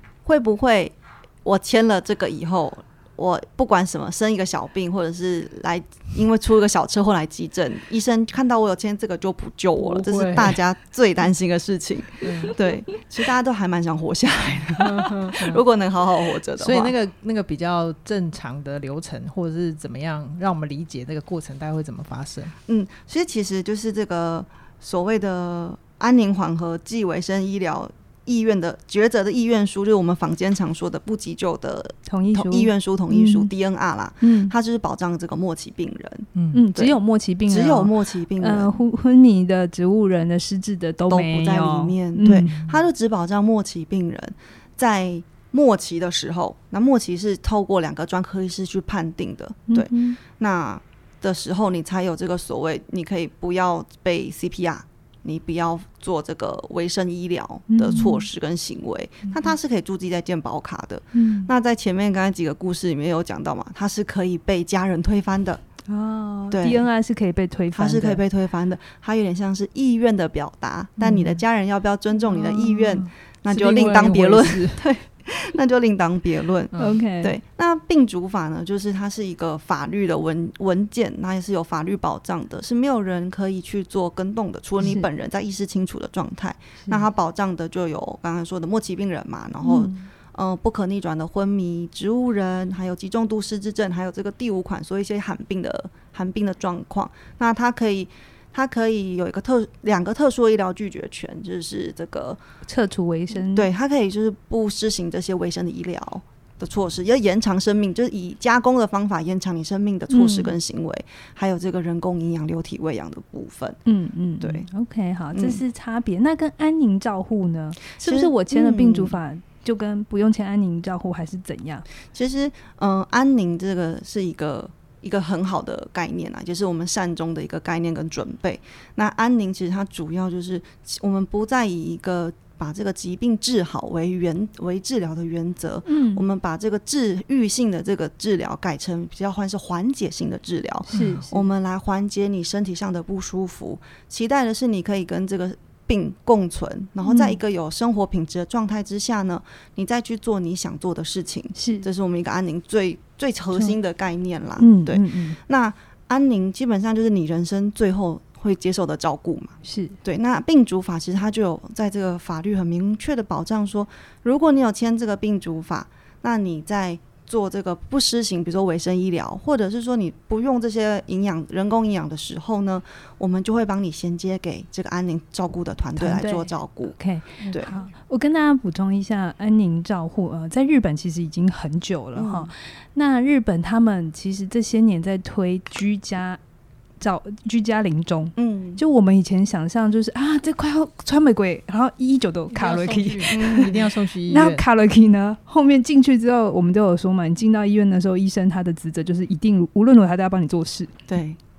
会不会我签了这个以后，我不管什么生一个小病，或者是来因为出一个小车祸来急诊，医生看到我有签这个就不救我了，不这会是大家最担心的事情。嗯对，其实大家都还蛮想活下来的， 嗯 如果能好好活着的话。所以那个那个比较正常的流程，或者是怎么样，让我们理解那个过程大概会怎么发生。嗯，所以其实就是这个所谓的安宁缓和暨维生医疗意愿的抉择的意愿书，就是我们坊间常说的不急救的同意书同意，愿书、同意书、嗯 DNR 啦，嗯它就是保障这个末期病人，嗯嗯，只有末期病人哦，只有末期病人。呃昏昏迷的、植物人的、失智的都都没不在里有面嗯对它就只保障末期病人在末期的时候，那末期是透过两个专科医师去判定的，对，嗯那的时候，你才有这个所谓，你可以不要被 CPR，你不要做这个卫生医疗的措施跟行为。嗯那它是可以注记在健保卡的。嗯那在前面刚才几个故事里面有讲到嘛，它是可以被家人推翻的，哦，对 d n r 是可以被推翻它的，是可以被推翻的。它有点像是意愿的表达，但你的嗯家人要不要尊重你的意愿，哦那是就另另外当一别回论，事 那就另当别论。嗯哦 OK，，对，那病主法呢，就是它是一个法律的文文件，那也是有法律保障的，是没有人可以去做跟动的，除了你是本人在意识清楚的状态。那它保障的就有刚才说的末期病人嘛，然后嗯嗯、呃不可逆转的昏迷、植物人，还有极重度失智症，还有这个第五款，说一些罕病的罕病的状况，那它可以。它可以有一个特两个特殊的医疗拒绝权，就是这个撤除维生，对，它可以就是不施行这些卫生的医疗的措施，要延长生命，就是以加工的方法延长你生命的措施嗯跟行为，还有这个人工营养流体喂养的部分。嗯，嗯嗯，对，OK，好，嗯这是差别。那跟安宁照护呢，是其不是实我签了病主嗯法就跟不用签安宁照护还是怎样？其实，嗯、安宁这个是一个一个很好的概念啊，就是我们善终的一个概念跟准备。那安宁其实它主要就是我们不再以一个把这个疾病治好为原为治疗的原则。嗯我们把这个治愈性的这个治疗改成比较换是缓解性的治疗，是我们来缓解你身体上的不舒服，期待的是你可以跟这个病共存，然后在一嗯个有生活品质的状态之下呢，你再去做你想做的事情。是这是我们一个安宁最最核心的概念啦。嗯，对。嗯嗯那安宁基本上就是你人生最后会接受的照顾嘛。是对，那病主法其实它就有在这个法律很明确的保障说，如果你有签这个病主法，那你在做这个不施行，比如说卫生医疗，或者是说你不用这些营养人工营养的时候呢，我们就会帮你衔接给这个安宁照顾的团队团来队做照顾。 OK，对好，我跟大家补充一下，安宁照护呃，在日本其实已经很久嗯了哈。那日本他们其实这些年在推居家照居家临终。嗯，就我们以前想象，就是啊，这快要穿玫瑰，然后一一九都卡嗯瑞克，以，一定要送去医那院。卡洛基呢？后面进去之后，我们都有说嘛，你进到医院的时候，医生他的职责就是一定无论如何他都要帮你做事。对，